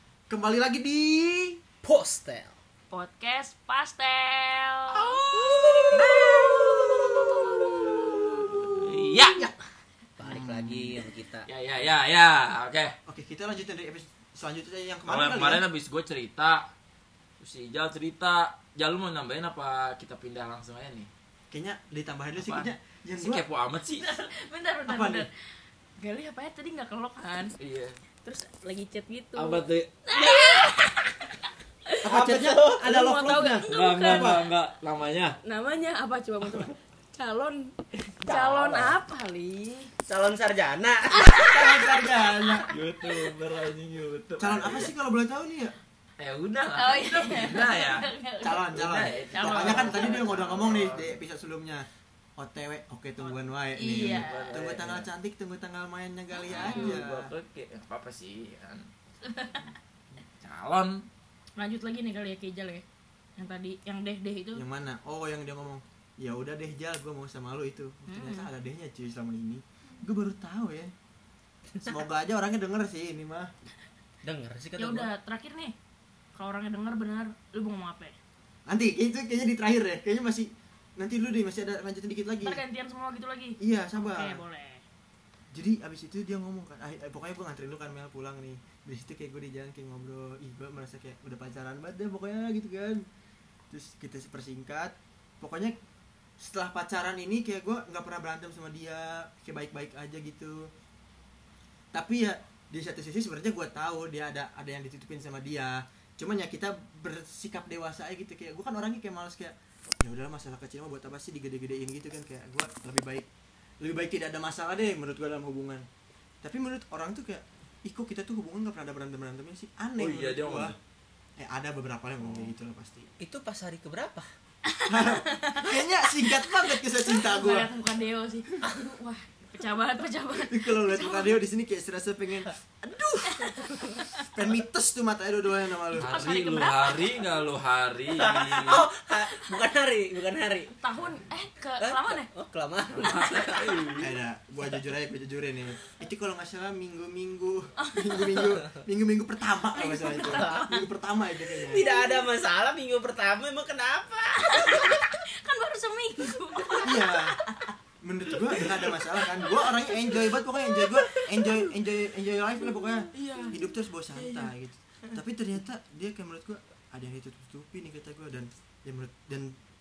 Kembali lagi di Postel. podcast pastel. Ya. Balik lagi sama kita. Ya ya ya ya. Oke. Oke, kita lanjutin dari episode selanjutnya yang Kalau kemarin yang kali kemarin ya. habis gue cerita, terus si Ijal cerita, Jal lu mau nambahin apa kita pindah langsung aja nih? Kayaknya ditambahin dulu sih Apaan? kayaknya. Yang Si gua kepo amat sih. Bentar, bentar, Apa bentar. nih? Gali apa ya tadi nggak kelok kan? Iya. Terus lagi chat gitu. Apa tuh? apa chatnya ada Lu love mau tahu love-nya. nggak? Enggak enggak enggak enggak namanya. Namanya apa coba mau coba? Calon calon apa, Li? Calon sarjana. YouTuber anjing YouTube. Calon apa sih kalau boleh tahu nih ya? Ya udah lah. Oh, iya. Pindah ya. Calon, calon. Nah, ya, calon. Pokoknya kan tadi dia udah ngomong nih di episode sebelumnya. OTW, oke tungguan wae nih. Iya. Tunggu tanggal cantik, tunggu tanggal mainnya kali Ya, Iya. aja. Oke, apa apa sih? kan. Calon. Lanjut lagi nih kali ya Kijal ya. Yang tadi yang deh-deh itu. Yang mana? Oh, yang dia ngomong. Ya udah deh Jal, gue mau sama lu itu. Oh, Ternyata ada dehnya cuy selama ini. Gue baru tahu ya. Semoga aja orangnya denger sih ini mah. Dengar sih kata Ya udah, terakhir nih. Kalau orangnya dengar benar, lu mau ngomong apa? ya? Nanti itu kayaknya di terakhir ya. Kayaknya masih nanti lu deh masih ada lanjutan dikit lagi. Ntar gantian semua gitu lagi. Iya, sabar. Oke, boleh. Jadi abis itu dia ngomong kan, ah, eh, pokoknya gue nganterin lu kan Mel pulang nih. Di situ kayak gue di jalan kayak ngobrol, ih gue merasa kayak udah pacaran banget deh pokoknya gitu kan. Terus kita persingkat, pokoknya setelah pacaran ini kayak gue nggak pernah berantem sama dia, kayak baik-baik aja gitu. Tapi ya di satu sisi sebenarnya gue tahu dia ada ada yang ditutupin sama dia. Cuman ya kita bersikap dewasa aja gitu kayak gue kan orangnya kayak males kayak ya udahlah masalah kecil mah buat apa sih digede-gedein gitu kan kayak gue lebih baik lebih baik tidak ada masalah deh menurut gue dalam hubungan tapi menurut orang tuh kayak ih kok kita tuh hubungan gak pernah ada berantem berantemnya sih aneh Oh iya, menurut dia gua. ngomong. Oh. eh ada beberapa yang ngomong kayak gitu lah pasti Itu pas hari keberapa? kayaknya singkat banget kisah cinta gue Lihat muka Deo sih. Aduh, Wah, pecah banget, pecah banget. kalau lihat muka dia di sini kayak serasa pengen aduh pengen mites tuh matanya dua-duanya sama lu pas Hari hari lu keberapa? hari enggak lu hari. Nah, Oh, ha- bukan hari, bukan hari. Tahun eh ke Eh, kelamaan ya? Oh, kelamaan. ada gua jujur aja gua jujurin nih itu kalau nggak salah minggu minggu minggu minggu minggu minggu pertama kalau nggak salah itu minggu pertama itu kayaknya Tidak ada masalah minggu pertama emang kenapa? Kan baru seminggu. iya menurut gua nggak ada masalah kan gua orangnya enjoy banget pokoknya enjoy gua enjoy enjoy enjoy life lah pokoknya Iya. hidup terus bawa santai gitu tapi ternyata dia kayak menurut gua ada yang ditutup tutupi nih kata gua dan ya menurut dan